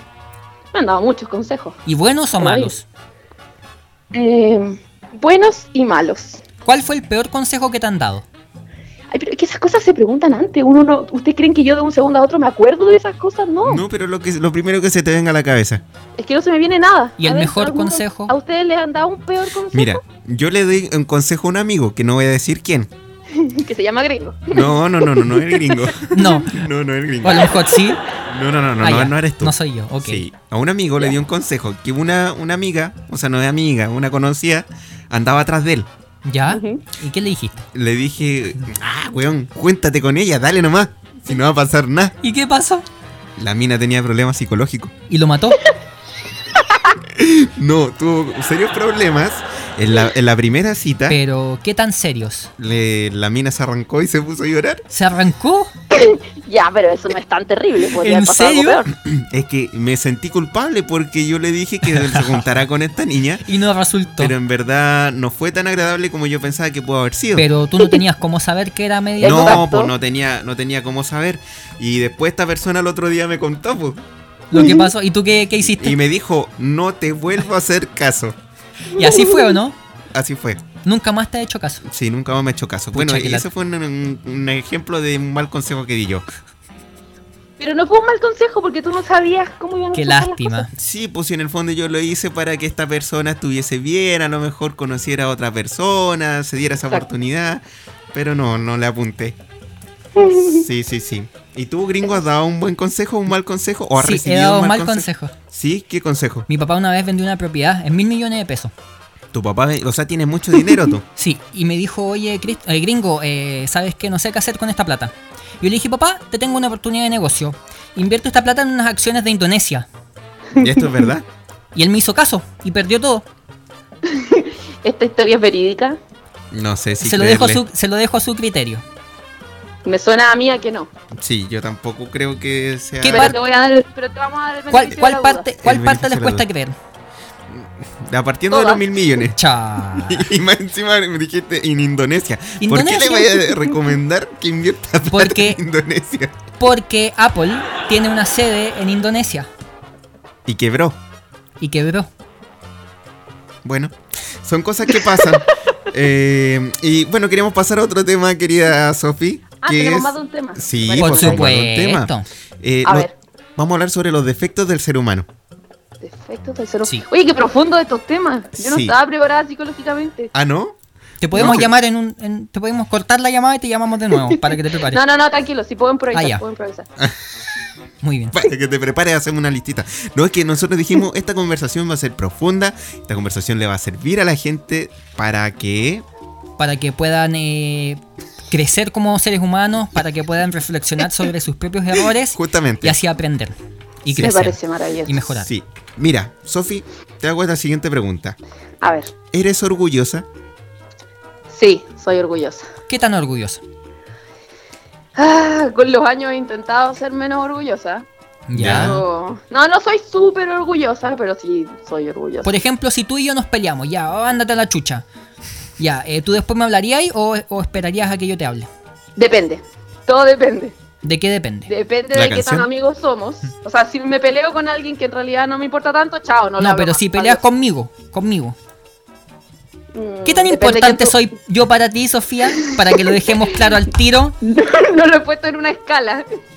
Me han dado muchos consejos. ¿Y buenos o Ay. malos? Eh, buenos y malos. ¿Cuál fue el peor consejo que te han dado? Ay, pero es que esas cosas se preguntan antes. Uno no, ¿Ustedes creen que yo de un segundo a otro me acuerdo de esas cosas? Oh. No. No, pero lo, que, lo primero que se te venga a la cabeza. Es que no se me viene nada. ¿Y el mejor ¿alguno- consejo? ¿A ustedes les han dado un peor consejo? Mira, yo le doy un consejo a un amigo, que no voy a decir quién. Que se llama gringo. No, no, no, no, no el gringo. No. No, no el O gringo. a lo mejor sí. No, no, no, no, Ah, no, ya. no eres tú. No soy yo, ok. Sí, a un amigo le Ya. di un consejo, que una, una amiga, o sea, no es amiga, una conocida, andaba atrás de él. ¿Ya? Ujú. ¿Y qué le dijiste? Le dije, ah, weón, cuéntate con ella, dale nomás, si no va a pasar nada. ¿Y qué pasó? La mina tenía problemas psicológicos. ¿Y lo mató? No, tuvo serios problemas. En la, en la primera cita, Pero, ¿qué tan serios? le- la mina se arrancó y se puso a llorar. ¿Se arrancó? Ya, pero eso no es tan terrible. ¿En Podría haber pasado algo serio? peor. Es que me sentí culpable porque yo le dije que se juntara con esta niña, Y no resultó. pero Pero, en verdad no fue tan agradable como yo pensaba que pudo haber sido. tú no tenías cómo saber que era media... ¿Tengo No, tacto? pues no tenía, no tenía cómo saber. Y después esta persona el otro día me contó, pues. Lo que pasó. ¿Y tú qué, qué hiciste? Y me dijo, no te vuelvo a hacer caso. ¿Y así fue o no? Así fue. Nunca más te ha hecho caso. Sí, nunca más me ha hecho caso. Pucha, bueno, que y la- ese fue un, un- un ejemplo de un mal consejo que di yo. Pero no fue un mal consejo porque tú no sabías cómo iban a Qué pasar las lástima. Sí, pues si en el fondo yo lo hice para que esta persona estuviese bien, a lo mejor conociera a otra persona, se diera esa Exacto. oportunidad. Pero no, no le apunté. Sí, sí, sí. ¿Y tú, gringo, has dado un buen consejo, un mal consejo? ¿O has Sí, he recibido dado un mal, mal consejo? consejo. Sí, ¿qué consejo? Mi papá una vez vendió una propiedad en mil millones de pesos. Tu papá, ve- o sea, tiene mucho dinero tú. Sí, y me dijo, oye, Chris- eh, gringo, eh, ¿sabes qué? No sé qué hacer con esta plata. Yo le dije, papá, te tengo una oportunidad de negocio. Invierto esta plata en unas acciones de Indonesia. ¿Y esto es verdad? Y él me hizo caso y perdió todo. cosas. Esta historia es verídica. No sé si se, lo dejo a creerle. su, se lo dejo a su criterio. Me suena a mí a que no. Sí, yo tampoco creo que sea... ¿Qué Pero parte- te, voy a dar, pero te vamos a dar el ¿Cuál, beneficio de cuál la duda. parte, cuál El parte beneficio de les la cuesta duda. creer? A partiendo de Todas. los mil millones. Cha. Y más encima me dijiste en Indonesia. ¿Por Indonesia. qué le vaya a recomendar que invierta plata Porque- en Indonesia? Porque Apple tiene una sede en Indonesia Y quebró. y quebró. Bueno, son cosas que pasan. Eh, y bueno, queríamos pasar a otro tema, querida Sofi. Ah, que tenemos es- más de un tema. Sí, Vale, Por por pues ahí. supuesto. buen tema. supuesto. eh, A lo- ver. Vamos a hablar sobre los defectos del ser humano. Defectos del ser humano. Sí. Oye, qué profundo estos temas. Yo no Sí. estaba preparada psicológicamente. ¿Ah, no? Te podemos No. llamar en un. en- te podemos cortar la llamada y te llamamos de nuevo para que te prepares. No, no, no, tranquilo, sí puedo improvisar, Ah, ya. puedo improvisar. Muy bien. Para que te prepares, hacemos una listita. No es que nosotros dijimos, esta conversación va a ser profunda, esta conversación le va a servir a la gente para que... Para que puedan eh, crecer como seres humanos para que puedan reflexionar sobre sus propios errores Justamente. y así aprender y Me crecer parece maravilloso. y mejorar. Sí. Mira, Sofi, te hago la siguiente pregunta. A ver, ¿Eres orgullosa? sí, soy orgullosa. ¿Qué tan orgulloso? Ah, con los años he intentado ser menos orgullosa. Ya. Pero- No, no soy súper orgullosa, pero sí soy orgullosa. Por ejemplo, si tú y yo nos peleamos, ya, oh, ándate a la chucha. Ya, eh, ¿tú después me hablarías o, o esperarías a que yo te hable? Depende, todo depende. ¿De qué depende? Depende ¿La de qué tan canción? amigos somos. O sea, si me peleo con alguien que en realidad no me importa tanto, chao, no le no, hablo pero más. si peleas Adiós. conmigo, conmigo. Mm, ¿Qué tan depende de importante quién soy yo para ti, Sofía? Para que lo dejemos claro al tiro. tú- no lo he puesto en una escala.